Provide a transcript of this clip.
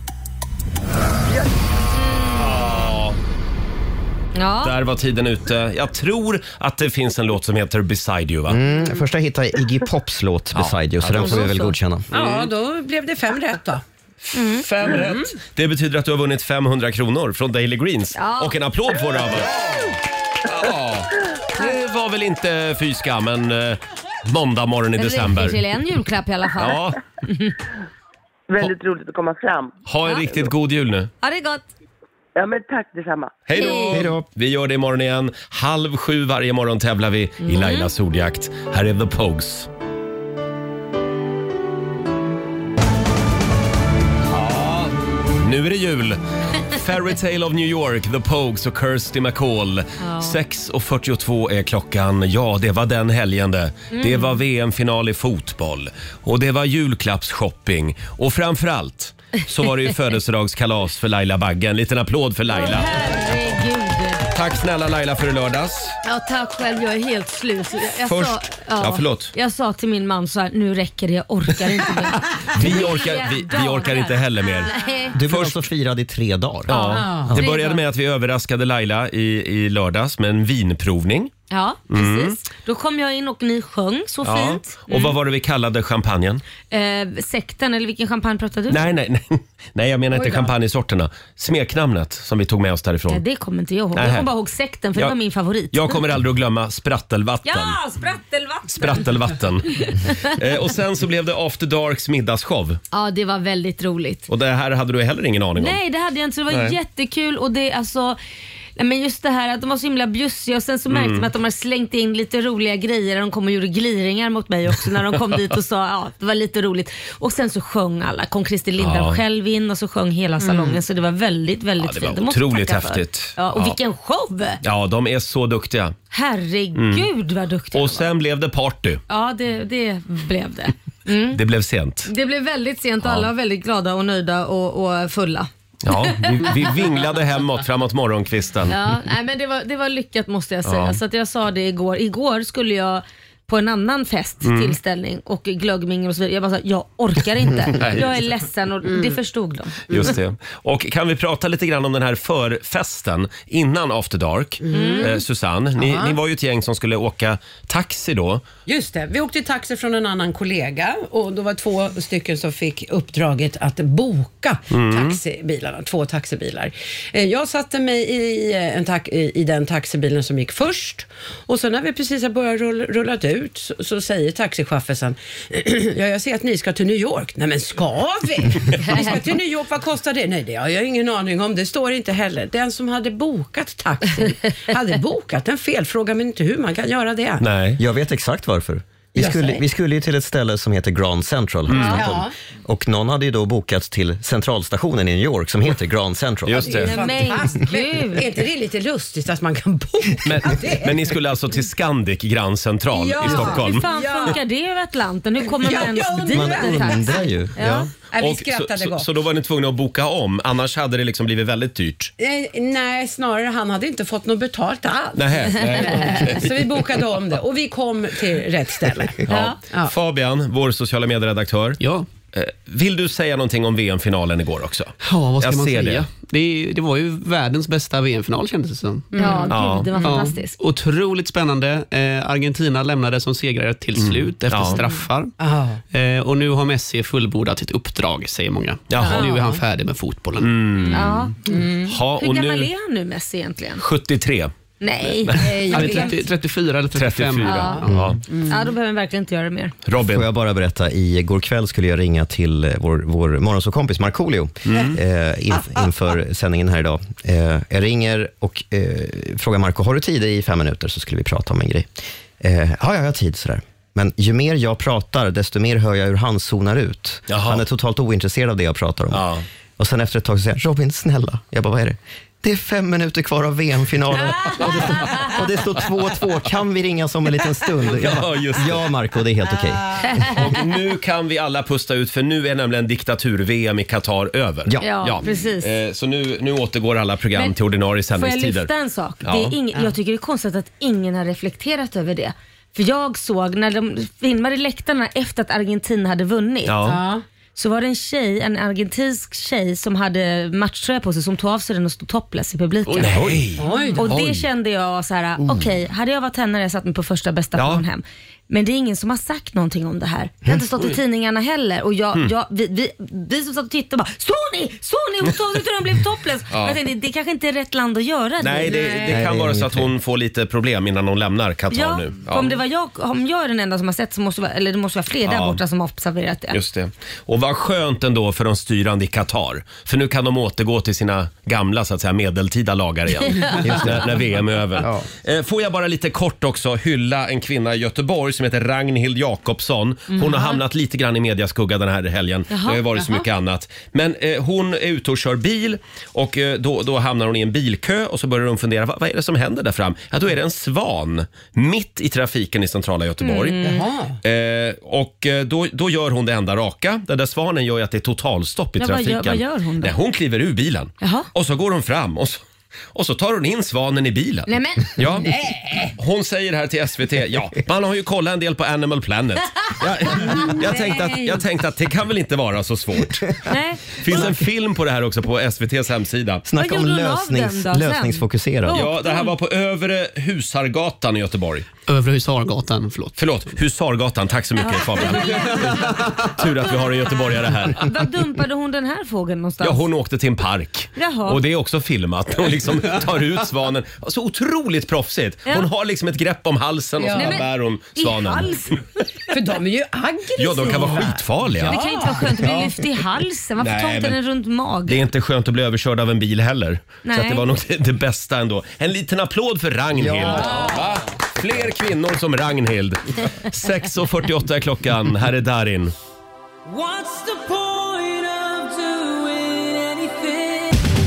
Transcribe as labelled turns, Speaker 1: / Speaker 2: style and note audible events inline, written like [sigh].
Speaker 1: Ja,
Speaker 2: Där var tiden ute. Jag tror att det finns en låt som heter Beside You va?
Speaker 3: Mm, första hittade jag Iggy Pops låt Beside You, så den får vi väl godkänna.
Speaker 4: Ja, då blev det fem rätt då.
Speaker 2: Fem rätt. Det betyder att du har vunnit 500 kronor från Daily Greens.
Speaker 1: Ja.
Speaker 2: Och en applåd får du av oss. Ja. Det var väl inte fy skam, men eh, måndag morgon i
Speaker 1: det räcker till
Speaker 2: december.
Speaker 1: en julklapp i alla fall. Ja,
Speaker 2: Ja,
Speaker 5: Väldigt roligt att komma fram.
Speaker 2: ha en riktigt god jul nu.
Speaker 1: det är gott.
Speaker 5: Ja, men tack detsamma.
Speaker 2: Hej då!
Speaker 3: Hej då.
Speaker 2: Vi gör det imorgon igen. Halv sju varje morgon tävlar vi i Lailas ordjakt. Här är The Pogues. Ja, Nu är det jul! Fairytale of New York, The Pogues och Kirsty MacColl. 6.42 är klockan. Ja, det var den helgen det. Det var VM-final i fotboll och det var julklappsshopping och framförallt så var det ju födelsedagskalas för Laila Bagge. En liten applåd för Laila.
Speaker 1: Herregud.
Speaker 2: Tack snälla Laila för i lördags.
Speaker 1: Ja, tack själv. Jag är helt slut. Jag, jag
Speaker 2: Först- ja, förlåt.
Speaker 1: Jag sa till min man så här, nu räcker det, jag orkar [laughs] inte mer.
Speaker 2: Vi orkar, vi, vi orkar inte heller mer.
Speaker 1: Nej.
Speaker 3: Du blev alltså firad i tre dagar.
Speaker 2: Ja. Det började med att vi överraskade Laila i, i lördags med en vinprovning.
Speaker 1: Ja, precis. Då kom jag in och ni sjöng så
Speaker 2: Mm. Ja.
Speaker 1: fint.
Speaker 2: Och vad var det vi kallade champagnen?
Speaker 1: Eh, sekten, eller vilken champagne pratar du om?
Speaker 2: Nej, nej, nej. nej jag menar inte champagnesorterna. Smeknamnet som vi tog med oss
Speaker 1: Ja,
Speaker 2: därifrån.
Speaker 1: det kommer inte jag ihåg.
Speaker 2: Nähä.
Speaker 1: Jag kommer bara ihåg sekten för
Speaker 2: Ja.
Speaker 1: det var min favorit.
Speaker 2: Jag kommer aldrig att glömma sprattelvatten.
Speaker 1: Ja, sprattelvatten! [laughs]
Speaker 2: Sprattelvatten. Eh, och sen så blev det After Darks middagsshow.
Speaker 1: ja, det var väldigt roligt.
Speaker 2: Och det här hade du heller ingen aning om.
Speaker 1: Nej, det hade jag inte. Så det var
Speaker 2: Nej.
Speaker 1: jättekul och det alltså Nej, men just det här att de var så himla bjussiga och sen så
Speaker 2: Mm.
Speaker 1: märkte man att de hade slängt in lite roliga grejer. De kom och gjorde gliringar mot mig också när
Speaker 2: [laughs]
Speaker 1: de kom dit och sa ja, det var lite roligt. Och sen så sjöng alla. Kom Christer Lindarw
Speaker 2: Ja. Mm.
Speaker 1: själv in och så sjöng hela salongen så det var väldigt, väldigt
Speaker 2: Ja, det var
Speaker 1: fint. måste jag
Speaker 2: otroligt
Speaker 1: tacka för.
Speaker 2: häftigt.
Speaker 1: Ja, och
Speaker 2: Ja.
Speaker 1: vilken show!
Speaker 2: Ja, de är så duktiga.
Speaker 1: Herregud vad duktig
Speaker 2: Mm. Och
Speaker 1: han var.
Speaker 2: sen blev det party.
Speaker 1: Ja, det, det blev det.
Speaker 2: Det blev sent.
Speaker 1: Det blev väldigt sent och alla var väldigt glada och nöjda och, och fulla.
Speaker 2: Ja, vi, vi vinglade hemåt framåt morgonkvisten.
Speaker 1: Ja, nej, men det, var, det var lyckat måste jag säga.
Speaker 2: Ja.
Speaker 1: Så att jag sa det igår. Igår skulle jag på en annan fest, tillställning och glöggmingel och så vidare. Jag bara sa, jag orkar inte.
Speaker 2: Nej.
Speaker 1: jag är ledsen och det förstod de.
Speaker 2: Just det. Och kan vi prata lite grann om den här förfesten innan After Dark?
Speaker 4: Mm.
Speaker 2: Eh, Susanne, ni, ni var ju ett gäng som skulle åka taxi då.
Speaker 4: Just det, vi åkte taxi från en annan kollega och då var två stycken som fick uppdraget att boka taxibilarna, två taxibilar. Eh, Jag satte mig i, eh, en tax- i i den taxibilen som gick först och sen när vi precis har börjat rull- rullat ut så, så säger taxichauffören [clears throat] ja, jag ser att ni ska till New York. Nej men ska vi? Vi ska till New York, vad kostar det? Nej det har jag ingen aning om, det står inte heller. Den som hade bokat taxin hade bokat en felfråga men inte hur man kan göra det.
Speaker 2: Nej.
Speaker 3: Jag vet exakt varför. Vi
Speaker 4: Jag
Speaker 3: skulle,
Speaker 4: säger.
Speaker 3: vi skulle ju till ett ställe som heter Grand Central här i Stockholm.
Speaker 4: Ja.
Speaker 3: Och någon hade ju då bokat till centralstationen i New York som heter Grand Central.
Speaker 2: Just det.
Speaker 1: Nej, men
Speaker 4: Fantastiskt.
Speaker 1: gud.
Speaker 4: Är inte det lite lustigt att man kan boka
Speaker 2: [laughs] Men,
Speaker 4: det?
Speaker 2: men ni skulle alltså till Scandic Grand Central
Speaker 4: Ja.
Speaker 2: i
Speaker 1: Hur
Speaker 2: Stockholm.
Speaker 1: fan
Speaker 4: Ja.
Speaker 1: funkar det över Atlanten? Hur kommer
Speaker 4: Ja,
Speaker 1: man
Speaker 4: jag
Speaker 1: ens dit?
Speaker 3: Man
Speaker 1: med taxi?
Speaker 3: undrar ju. Ja.
Speaker 4: Nej, vi
Speaker 2: Och så,
Speaker 4: skrattade
Speaker 2: så,
Speaker 4: gott.
Speaker 2: så då var ni tvungna att boka om, annars hade det liksom blivit väldigt dyrt.
Speaker 4: Eh, Nej, snarare han hade inte fått något betalt alls. [laughs]
Speaker 2: Nej, nej.
Speaker 4: Eh, Så vi bokade om det och vi kom till rätt ställe.
Speaker 2: Ja.
Speaker 4: Ja.
Speaker 2: Fabian, vår sociala medieredaktör.
Speaker 6: Ja,
Speaker 2: Eh, Vill du säga någonting om VM-finalen igår också?
Speaker 6: ja vad ska
Speaker 2: Jag
Speaker 6: man
Speaker 2: ser
Speaker 6: säga?
Speaker 2: det.
Speaker 6: Det. Det, var ju världens bästa VM-final kändes det som.
Speaker 1: Ja, gud det var
Speaker 6: Ja,
Speaker 1: fantastiskt.
Speaker 6: otroligt spännande. Eh, Argentina lämnade som segrare till slut efter
Speaker 2: Mm. Ja.
Speaker 6: straffar.
Speaker 4: Ja.
Speaker 6: Eh, och nu har Messi fullbordat sitt uppdrag, säger många.
Speaker 2: Jaha. Mm.
Speaker 6: Nu är han färdig med fotbollen.
Speaker 1: Ja.
Speaker 6: Mm.
Speaker 2: Ha,
Speaker 1: Hur
Speaker 2: och
Speaker 1: gammal
Speaker 2: nu
Speaker 1: är han nu Messi egentligen?
Speaker 2: 73.
Speaker 1: Nej.
Speaker 6: Han är 30, 34 eller 35.
Speaker 2: 34. Ja.
Speaker 3: [laughs]
Speaker 1: Ja, då behöver man verkligen inte göra det mer.
Speaker 2: Robin.
Speaker 3: Får jag bara berätta, igår kväll skulle jag ringa till eh, vår, vår morgonsåkompis Markoolio eh, in, inför sändningen här idag. Eh, jag ringer och eh, frågar Marco, har du tid i fem minuter så skulle vi prata om en grej. Eh, ja, ja, jag har tid sådär. Men ju mer jag pratar, desto mer hör jag hur han zonar ut.
Speaker 2: Jaha.
Speaker 3: Han är totalt ointresserad av det jag pratar om.
Speaker 2: Ja.
Speaker 3: Och sen efter ett tag så säger han, Robin snälla. Jag bara, vad är det? Det är fem minuter kvar av VM-finalen och det står- och det står 2-2. Kan vi ringas om en liten stund? Jag
Speaker 2: Ja,
Speaker 3: bara,
Speaker 2: just det.
Speaker 3: Ja, Marco, det är helt okej.
Speaker 1: Ah.
Speaker 2: Och nu kan vi alla pusta ut för nu är nämligen diktatur-VM i Qatar över.
Speaker 3: Ja.
Speaker 1: Ja, precis.
Speaker 2: Eh, Så nu, nu återgår alla program
Speaker 1: Men
Speaker 2: till ordinarie
Speaker 1: Får jag
Speaker 2: sändningstider.
Speaker 1: lyfta en sak?
Speaker 2: Ja.
Speaker 1: Det är ing- jag tycker det är konstigt att ingen har reflekterat över det. För jag såg när de filmade läktarna efter att Argentina hade vunnit.
Speaker 2: Ja.
Speaker 1: Så var det en tjej, en argentinsk tjej som hade matchtröja på sig som tog av sig den och stod topless i publiken.
Speaker 2: Nej. Oh.
Speaker 4: Oj,
Speaker 1: Och det kände jag så här: okej, hade jag varit henne hade jag satt mig på första bästa
Speaker 2: Ja.
Speaker 1: plan hem. Men det är ingen som har sagt någonting om det här. Det har inte stått i tidningarna heller. Och jag,
Speaker 2: Hmm.
Speaker 1: jag, vi, vi, vi som satt och tittade bara, såg ni? Såg ni? Hon tog sig till den blev topless.
Speaker 2: Ja.
Speaker 1: Jag tänkte, det kanske inte är rätt land att göra
Speaker 2: Nej, det, det
Speaker 3: Nej,
Speaker 2: kan
Speaker 3: det är
Speaker 2: vara så att
Speaker 3: ingenting.
Speaker 2: hon får lite problem innan hon lämnar Qatar
Speaker 1: Ja,
Speaker 2: nu.
Speaker 1: om det var jag, om jag är den enda som har sett så måste det vara, eller det måste vara fler där
Speaker 2: Ja.
Speaker 1: borta som har observerat det.
Speaker 2: Just det. Och vad skönt ändå för de styrande i Qatar. För nu kan de återgå till sina gamla så att säga, medeltida lagar igen. när, när VM är över. Eh, Får jag bara lite kort också hylla en kvinna i Göteborg som heter Ragnhild Jakobsson. Hon har hamnat lite grann i mediaskugga den här helgen. det har ju varit så mycket annat. Men eh, hon är ute och kör bil och eh, då, då hamnar hon i en bilkö och så börjar hon fundera, vad, vad är det som händer där fram? Ja, då är det en svan mitt i trafiken i centrala Göteborg.
Speaker 4: Jaha.
Speaker 2: Eh, och eh, då, då gör hon det enda raka. Den där svanen gör ju att det är totalstopp i
Speaker 1: Men vad gör-
Speaker 2: trafiken.
Speaker 1: vad gör hon då?
Speaker 2: Nej, hon kliver ur bilen
Speaker 1: Jaha.
Speaker 2: och så går hon fram och så, och så tar hon in svanen i bilen.
Speaker 1: Nej, men-
Speaker 2: Ja. Hon säger här till SVT, ja, man har ju kollat en del på Animal Planet. Jag, jag, tänkte att, jag tänkte att det kan väl inte vara så svårt.
Speaker 1: Nej.
Speaker 2: finns en film på det här också på SVTs hemsida.
Speaker 3: Snacka
Speaker 1: Vad
Speaker 3: om
Speaker 1: gjorde hon av
Speaker 3: lösnings,
Speaker 1: den då sen?
Speaker 3: lösningsfokuserad.
Speaker 2: Ja, det här var på Övre Husargatan i Göteborg.
Speaker 6: Övre Husargatan, förlåt.
Speaker 2: Förlåt, Husargatan. Tack så mycket Fabian. Tur att vi har en göteborgare här.
Speaker 1: Var dumpade hon den här fågeln någonstans?
Speaker 2: Ja, hon åkte till en park.
Speaker 1: Jaha.
Speaker 2: Och det är också filmat. Hon liksom tar ut svanen. Så otroligt proffsigt.
Speaker 1: Ja.
Speaker 2: Hon har liksom ett grepp om halsen och så
Speaker 1: Nej,
Speaker 2: bara
Speaker 1: men-
Speaker 2: bär hon
Speaker 1: I
Speaker 2: svanen.
Speaker 1: halsen?
Speaker 4: För de är ju aggressiva.
Speaker 2: Ja, de kan vara skitfarliga.
Speaker 1: Det kan ju inte vara skönt att bli lyft i halsen. Varför
Speaker 2: Nej,
Speaker 1: tar inte
Speaker 2: men-
Speaker 1: den runt
Speaker 2: Det
Speaker 1: magen?
Speaker 2: är inte skönt att bli överkörd av en bil heller. Så
Speaker 1: Nej.
Speaker 2: att det var nog det- det bästa ändå. En liten applåd för Ragnhild. Va? Fler kvinnor som Ragnhild. 6.48 är klockan. Här är Darin.